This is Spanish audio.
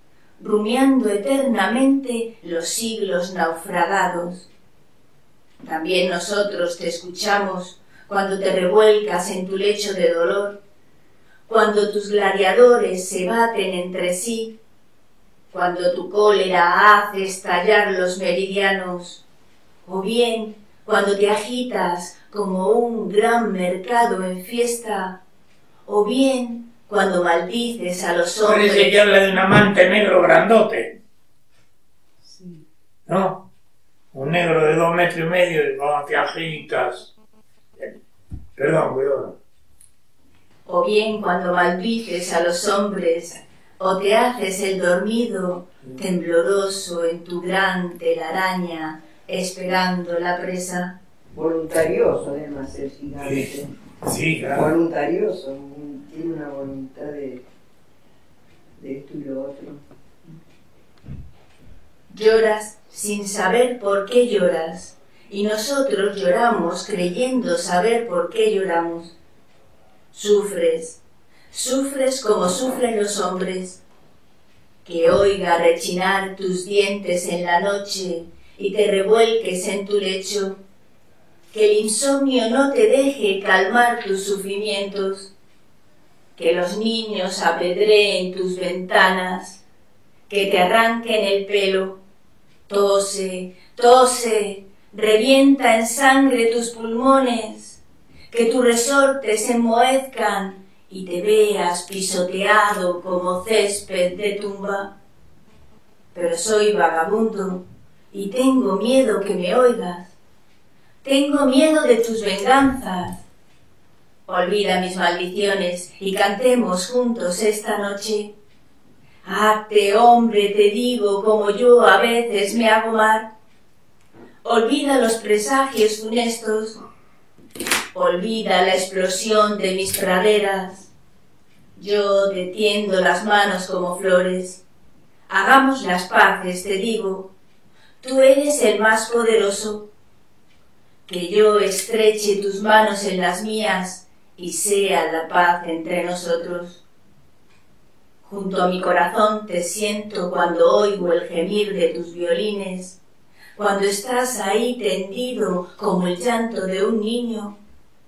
rumiando eternamente los siglos naufragados. También nosotros te escuchamos cuando te revuelcas en tu lecho de dolor, cuando tus gladiadores se baten entre sí, cuando tu cólera hace estallar los meridianos, o bien cuando te agitas como un gran mercado en fiesta, o bien cuando maldices a los Parece que hombres. habla de un amante negro grandote, Sí. ¿no? Un negro de dos metros y medio cuando te agitas. Perdón, cuidado. o bien cuando maldices a los hombres, o te haces el dormido, tembloroso en tu gran telaraña, esperando la presa. Voluntarioso además el gigante. Sí. Sí, claro. Voluntarioso, un- tiene una voluntad de, de esto y lo otro. Lloras sin saber por qué lloras, y nosotros lloramos creyendo saber por qué lloramos. Sufres, sufres como sufren los hombres. Que oiga rechinar tus dientes en la noche y te revuelques en tu lecho. Que el insomnio no te deje calmar tus sufrimientos. Que los niños apedreen tus ventanas. Que te arranquen el pelo. Tose, tose, revienta en sangre tus pulmones, que tus resortes enmohezcan y te veas pisoteado como césped de tumba. Pero soy vagabundo y tengo miedo que me oigas. Tengo miedo de tus venganzas. Olvida mis maldiciones y cantemos juntos esta noche. Hazte hombre, te digo, como yo a veces me hago mar. Olvida los presagios funestos. Olvida la explosión de mis praderas. Yo te tiendo las manos como flores. Hagamos las paces, te digo. Tú eres el más poderoso. Que yo estreche tus manos en las mías y sea la paz entre nosotros. Junto a mi corazón te siento cuando oigo el gemir de tus violines, cuando estás ahí tendido como el llanto de un niño,